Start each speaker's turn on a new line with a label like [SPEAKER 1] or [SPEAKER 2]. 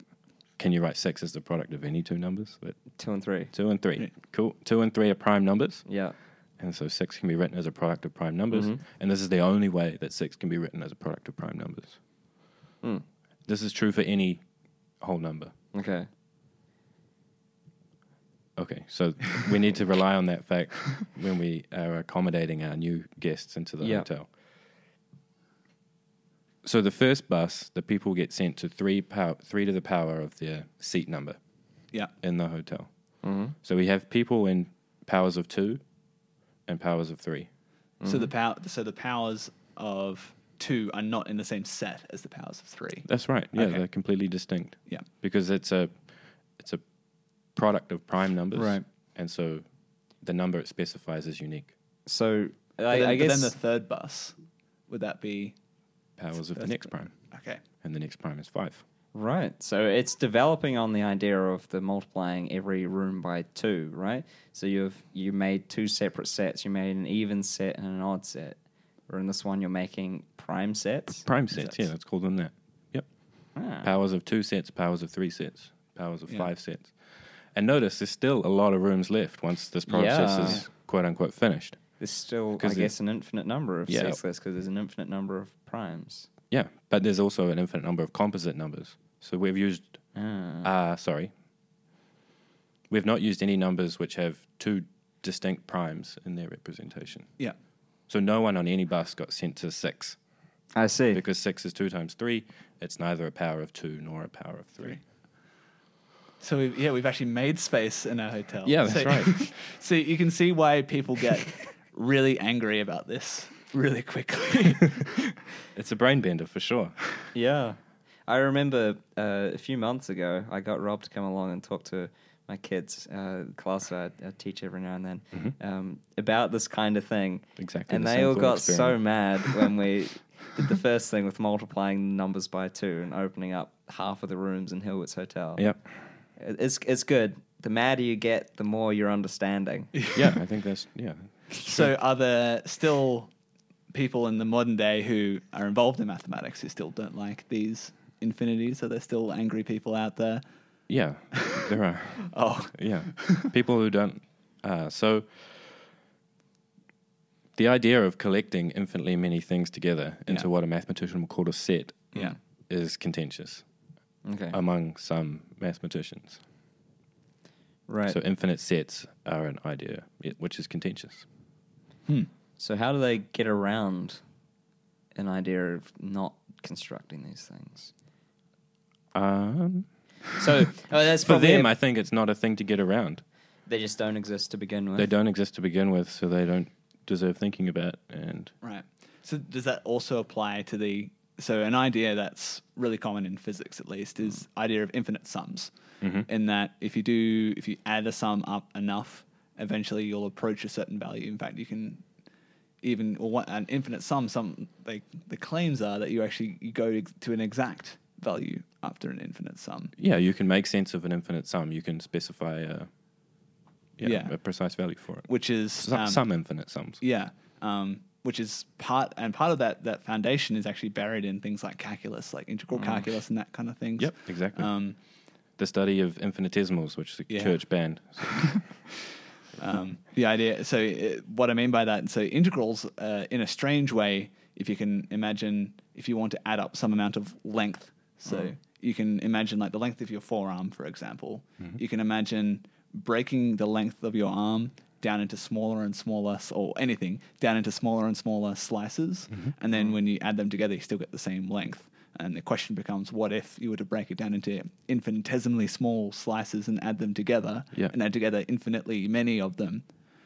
[SPEAKER 1] Can you write six as the product of any two numbers? But
[SPEAKER 2] to two and three.
[SPEAKER 1] two and three.
[SPEAKER 3] Yeah.
[SPEAKER 1] Cool. Two and three are prime numbers.
[SPEAKER 2] Yeah.
[SPEAKER 1] And so six can be written as a product of prime numbers. And this is the only way that six can be written as a product of prime numbers. Hmm.
[SPEAKER 2] Mm.
[SPEAKER 1] This is true for any whole number.
[SPEAKER 2] Okay.
[SPEAKER 1] Okay, so we need to rely on that fact when we are accommodating our new guests into the
[SPEAKER 2] Yeah.
[SPEAKER 1] hotel. So the first bus, the people get sent to three pow- three to the power of their seat number
[SPEAKER 3] Yeah.
[SPEAKER 1] in the hotel. So we have people in powers of two and powers of three.
[SPEAKER 3] So the power. So the powers of two are not in the same set as the powers of three.
[SPEAKER 1] That's right. Yeah,
[SPEAKER 3] Okay.
[SPEAKER 1] they're completely distinct.
[SPEAKER 3] Yeah.
[SPEAKER 1] because it's a it's a product of prime numbers,
[SPEAKER 3] Right.
[SPEAKER 1] And so the number it specifies is unique.
[SPEAKER 2] So
[SPEAKER 3] But
[SPEAKER 2] I,
[SPEAKER 3] then,
[SPEAKER 2] I
[SPEAKER 3] but then
[SPEAKER 2] guess
[SPEAKER 3] the third bus would that be?
[SPEAKER 1] Powers of the
[SPEAKER 3] That's-
[SPEAKER 1] next prime,
[SPEAKER 3] Okay.
[SPEAKER 1] and the next prime is five.
[SPEAKER 2] right. So it's developing on the idea of the multiplying every room by two, right? So you've you made two separate sets. You made an even set and an odd set. Or in this one, you're making prime sets.
[SPEAKER 1] Prime sets, yeah,
[SPEAKER 3] sets.
[SPEAKER 1] let's call them that. Yep.
[SPEAKER 2] Ah.
[SPEAKER 1] Powers of two sets, powers of three sets, powers of
[SPEAKER 3] Yeah.
[SPEAKER 1] five sets. And notice there's still a lot of rooms left once this process
[SPEAKER 2] Yeah.
[SPEAKER 1] is quote unquote finished.
[SPEAKER 2] There's still, I
[SPEAKER 1] 'Cause it-
[SPEAKER 2] guess, an infinite number of
[SPEAKER 1] Yeah.
[SPEAKER 2] sets left because there's an infinite number of primes.
[SPEAKER 1] Yeah, but there's also an infinite number of composite numbers. So we've used,
[SPEAKER 2] Ah.
[SPEAKER 1] uh, sorry, we've not used any numbers which have two distinct primes in their representation.
[SPEAKER 3] Yeah.
[SPEAKER 1] So no one on any bus got sent to six
[SPEAKER 2] I see.
[SPEAKER 1] because six is two times three. It's neither a power of two nor a power of three.
[SPEAKER 3] So we've, yeah, we've actually made space in our hotel.
[SPEAKER 1] Yeah, that's
[SPEAKER 3] so,
[SPEAKER 1] right.
[SPEAKER 3] so you can see why people get really angry about this really quickly.
[SPEAKER 1] It's a brain bender for sure.
[SPEAKER 2] Yeah. I remember uh, a few months ago, I got Rob to come along and talk to my kids, uh, class that I, I teach every now and then, um, about this kind of thing.
[SPEAKER 1] Mm-hmm. Exactly
[SPEAKER 2] And
[SPEAKER 1] the
[SPEAKER 2] they
[SPEAKER 1] same
[SPEAKER 2] all
[SPEAKER 1] thought
[SPEAKER 2] got so
[SPEAKER 1] experiment.
[SPEAKER 2] mad when we did the first thing with multiplying numbers by two and opening up half of the rooms in Hillwood's Hotel.
[SPEAKER 1] Yep.
[SPEAKER 2] It- It's, it's good. The madder you get, the more you're understanding.
[SPEAKER 1] yeah, I think that's yeah.
[SPEAKER 3] so are there still people in the modern day who are involved in mathematics who still don't like these infinities? Are there still angry people out there?
[SPEAKER 1] Yeah, there are.
[SPEAKER 3] Oh,
[SPEAKER 1] Yeah, people who don't. Uh, so the idea of collecting infinitely many things together into
[SPEAKER 3] Yeah.
[SPEAKER 1] what a mathematician would call a set
[SPEAKER 3] yeah.
[SPEAKER 1] is contentious
[SPEAKER 2] Okay.
[SPEAKER 1] among some mathematicians.
[SPEAKER 2] right.
[SPEAKER 1] So infinite sets are an idea i- which is contentious.
[SPEAKER 2] So how do they get around an idea of not constructing these things?
[SPEAKER 1] Um,
[SPEAKER 2] So oh, that's
[SPEAKER 1] For
[SPEAKER 2] probably
[SPEAKER 1] them, I think it's not a thing to get around.
[SPEAKER 2] they just don't exist to begin with.
[SPEAKER 1] They don't exist to begin with, so they don't deserve thinking about. And
[SPEAKER 3] Right. So does that also apply to the so an idea that's really common in physics at least is idea of infinite sums. In that if you do if you add a sum up enough, eventually you'll approach a certain value. In fact, you can even or what, an infinite sum some like the claims are that you actually you go to an exact value after an infinite sum.
[SPEAKER 1] yeah, you can make sense of an infinite sum. You can specify a, yeah,
[SPEAKER 3] Yeah.
[SPEAKER 1] a precise value for it.
[SPEAKER 3] Which is
[SPEAKER 1] Some,
[SPEAKER 3] um,
[SPEAKER 1] some infinite sums.
[SPEAKER 3] Yeah, um, which is part and part of that that foundation is actually buried in things like calculus, like integral calculus and that kind of thing.
[SPEAKER 1] Yep, exactly.
[SPEAKER 3] Um,
[SPEAKER 1] the study of infinitesimals, which the
[SPEAKER 3] Yeah.
[SPEAKER 1] church banned.
[SPEAKER 3] um, the idea. So uh what I mean by that, so integrals, uh, in a strange way, if you can imagine, if you want to add up some amount of length, so you can imagine like the length of your forearm, for example, you can imagine breaking the length of your arm down into smaller and smaller, s- or anything down into smaller and smaller slices, and then when you add them together, you still get the same length. And the question becomes, what if you were to break it down into infinitesimally small slices and add them together,
[SPEAKER 1] Yeah.
[SPEAKER 3] and add together infinitely many of them,